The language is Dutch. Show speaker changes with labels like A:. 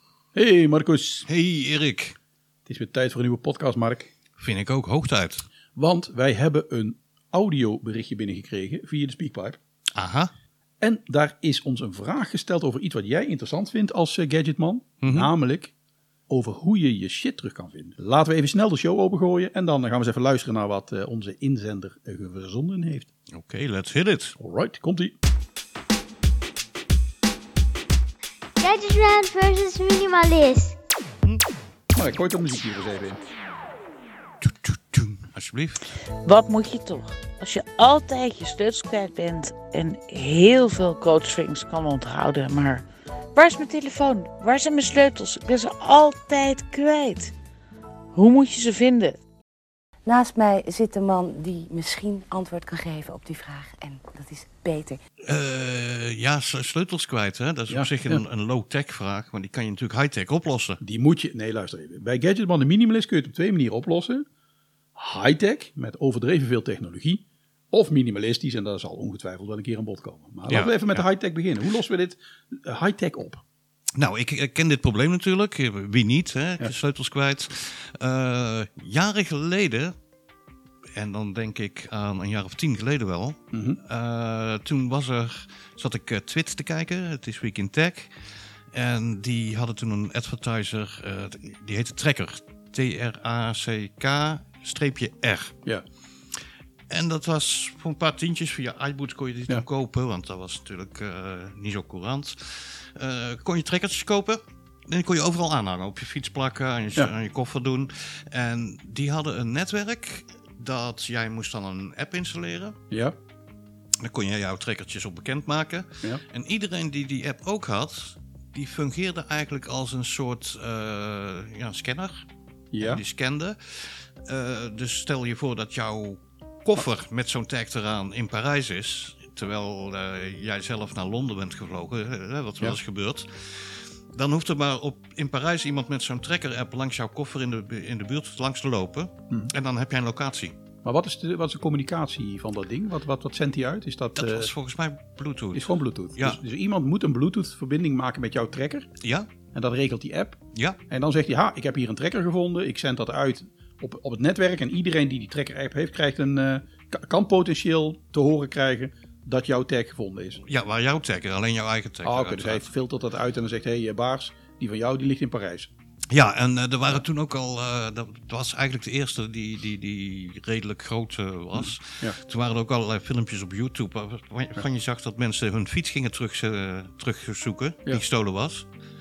A: Hey Marcus,
B: Hey Erik.
A: het is weer tijd voor een nieuwe podcast, Mark.
B: Vind ik ook hoog tijd.
A: Want wij hebben een audioberichtje binnengekregen via de Speakpipe.
B: Aha.
A: En daar is ons een vraag gesteld over iets wat jij interessant vindt als eh, gadgetman. Namelijk over hoe je je shit terug kan vinden. Laten we even snel de show opengooien en dan gaan we eens even luisteren naar wat eh, onze inzender eh, verzonden heeft.
B: Oké, let's hit it.
A: Alright, komt-ie.
C: Gadgetman versus Minimalist.
A: Nou, ik gooi toch muziek hier eens even in.
B: Toet, toet, toet. Alsjeblieft.
D: Wat moet je toch? Als je altijd je sleutels kwijt bent en heel veel coachings kan onthouden, maar waar is mijn telefoon? Waar zijn mijn sleutels? Ik ben ze altijd kwijt. Hoe moet je ze vinden?
E: Naast mij zit de man die misschien antwoord kan geven op die vraag. En dat is Peter.
B: Eh, ja, s- sleutels kwijt. Hè? Dat is
A: Ja,
B: op zich
A: ja.
B: een, een low-tech vraag, maar die kan je natuurlijk high-tech oplossen.
A: Die moet je. Nee, luister even. Bij Gadgetman de Minimalist kun je het op twee manieren oplossen: high-tech, met overdreven veel technologie. Of minimalistisch, en daar zal ongetwijfeld wel een keer aan bod komen. Maar laten we even met
B: ja.
A: de high-tech beginnen. Hoe lossen we dit eh, high-tech op?
B: Nou, ik, ik ken dit probleem natuurlijk. Eh, Wie niet? Hè? Ik heb Sleutels kwijt. Eh, jaren geleden, en dan denk ik aan een jaar of tien geleden wel. eh, toen was er, zat ik eh, Twits te kijken. Het is Week in Tech. En die hadden toen een advertiser. eh, die heette Tracker. T-R-A-C-K-R.
A: Ja,
B: En dat was voor een paar tientjes via iBoot kon je dit
A: Ja.
B: toen kopen, want dat was natuurlijk eh, niet zo courant. Eh, kon je trekkertjes kopen en die kon je overal aanhangen. Op je fiets plakken, aan je,
A: Ja.
B: aan je koffer doen. En die hadden een netwerk dat jij moest dan een app installeren.
A: ja,
B: Dan kon je jouw trekkertjes op bekend maken.
A: ja.
B: En iedereen die die app ook had, die fungeerde eigenlijk als een soort eh, ja, scanner. En
A: ja.
B: die scande. Eh, dus stel je voor dat jouw koffer met zo'n tag eraan in Parijs is. Terwijl eh, jij zelf naar Londen bent gevlogen, hè, wat wel
A: Ja.
B: eens gebeurt. Dan hoeft er maar op, in Parijs iemand met zo'n tracker-app langs jouw koffer in de, bu- in de buurt langs te lopen.
A: Hmm.
B: En dan heb jij een locatie.
A: Maar wat is, de, wat is de communicatie van dat ding? Wat, wat, wat zendt die uit? Is dat,
B: Dat
A: eh,
B: was volgens mij Bluetooth.
A: is gewoon Bluetooth.
B: Ja.
A: Dus, dus iemand moet een Bluetooth-verbinding maken met jouw tracker.
B: Ja,
A: En dat regelt die app.
B: ja,
A: En dan zegt hij, ha, ik heb hier een tracker gevonden. Ik zend dat uit op, op het netwerk. En iedereen die die tracker-app heeft, krijgt een, eh, ka- kan potentieel te horen krijgen dat jouw tag gevonden is.
B: ja, waar jouw tagger, alleen jouw eigen tagger.
A: Ah, Oké, dus hij
B: uiteraard.
A: filtert dat uit en dan zegt hij, hey, eh, Baars, die van jou die ligt in Parijs.
B: Ja, en eh, er waren toen ook al. eh, dat was eigenlijk de eerste die, die, die redelijk groot eh, was.
A: Hm, Ja.
B: Toen waren er ook allerlei filmpjes op YouTube. waar- waarvan je zag dat mensen hun fiets gingen terug, eh, terugzoeken.
A: Ja.
B: die gestolen was.